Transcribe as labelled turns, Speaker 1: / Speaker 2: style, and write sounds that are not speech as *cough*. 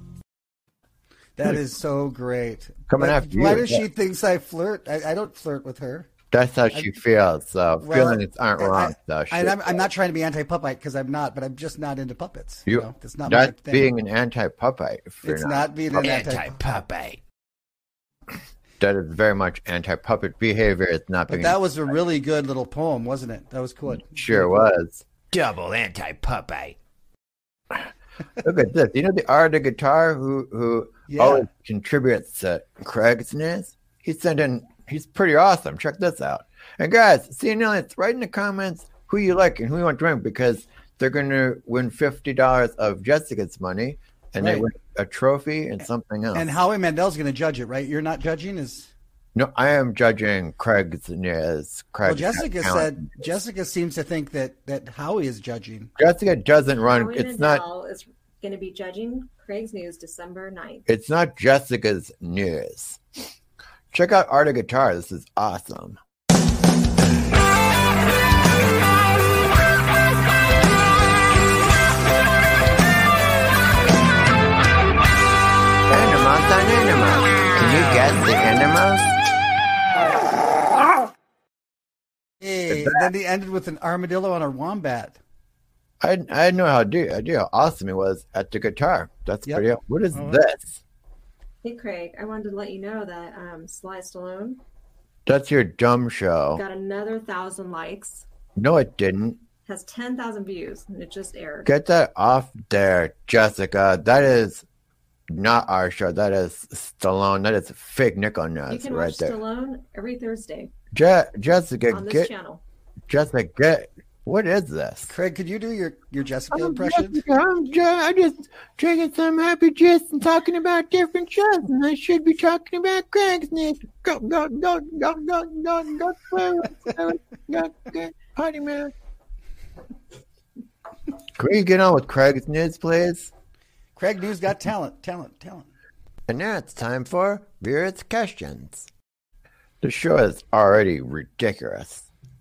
Speaker 1: That is so great.
Speaker 2: Coming
Speaker 1: Why-
Speaker 2: after
Speaker 1: Why
Speaker 2: you.
Speaker 1: does she thinks I flirt? I, I don't flirt with her.
Speaker 2: That's how she feels. So
Speaker 1: Well,
Speaker 2: feelings aren't
Speaker 1: I-
Speaker 2: wrong. so
Speaker 1: I,
Speaker 2: she-
Speaker 1: and I'm, I'm not trying to be anti-puppet because I'm not, but I'm just not into puppets. You,
Speaker 2: you-
Speaker 1: know, that's not
Speaker 2: that's
Speaker 1: my thing.
Speaker 2: being an anti-puppet. if you're
Speaker 1: it's not being an anti.
Speaker 3: Anti-puppet.
Speaker 2: That is very much anti-puppet behavior. It's not
Speaker 1: But
Speaker 2: being.
Speaker 1: that was a really good little poem, wasn't it? That was cool.
Speaker 2: sure was.
Speaker 3: Double anti-puppet.
Speaker 2: *laughs* Look at this. You know the art of guitar who who
Speaker 1: Yeah.
Speaker 2: always contributes to Craig's news? He sent in he's pretty awesome. Check this out. And guys, CNN, it's right in the comments who you like and who you want to win because they're gonna win fifty dollars of Jessica's money and they
Speaker 1: Right.
Speaker 2: win a trophy and something else.
Speaker 1: And Howie Mandel's going to judge it, right? You're not judging. Is
Speaker 2: no, I am judging Craig's news.
Speaker 1: well,
Speaker 2: Craig's
Speaker 1: Jessica
Speaker 2: talent.
Speaker 1: said. Jessica seems to think that that Howie is judging.
Speaker 2: Jessica doesn't run
Speaker 4: Howie
Speaker 2: it's not
Speaker 4: Mandel is going to be judging Craig's News December 9th.
Speaker 2: It's not Jessica's news. Check out Art of Guitar. This is awesome. Animals on animals. Can you guess the animals?
Speaker 1: Hey, and then he ended with an armadillo on a wombat.
Speaker 2: I I didn't know how do I do how awesome it was at the guitar. That's
Speaker 1: Yep.
Speaker 2: pretty. What is
Speaker 1: Oh,
Speaker 2: this?
Speaker 4: Hey, Craig, I wanted to let you know that um, Sly Stallone
Speaker 2: That's your dumb show.
Speaker 4: got another thousand likes,
Speaker 2: No, it didn't.
Speaker 4: has 10,000 views, and it just aired.
Speaker 2: Get that off there, Jessica. That is not our show. That is Stallone. That is fake nickel
Speaker 4: You
Speaker 2: nuts
Speaker 4: can
Speaker 2: right
Speaker 4: watch
Speaker 2: there.
Speaker 4: Stallone every Thursday
Speaker 2: Je- Jessica,
Speaker 4: on this
Speaker 2: get
Speaker 4: channel.
Speaker 2: Jessica, get. What is this?
Speaker 1: Craig, could you do your, your Jessica
Speaker 2: I'm
Speaker 1: impression?
Speaker 2: Jessica, I'm ju- I just drinking some happy juice and talking about different shows, and I should be talking about Craig's next. Go, go, go, go, go, go, go, go, go, go, go, party man. Can we get on with Craig's news, please?
Speaker 1: Craig News got talent, talent, talent.
Speaker 2: And now it's time for Vera's questions. The show is already ridiculous.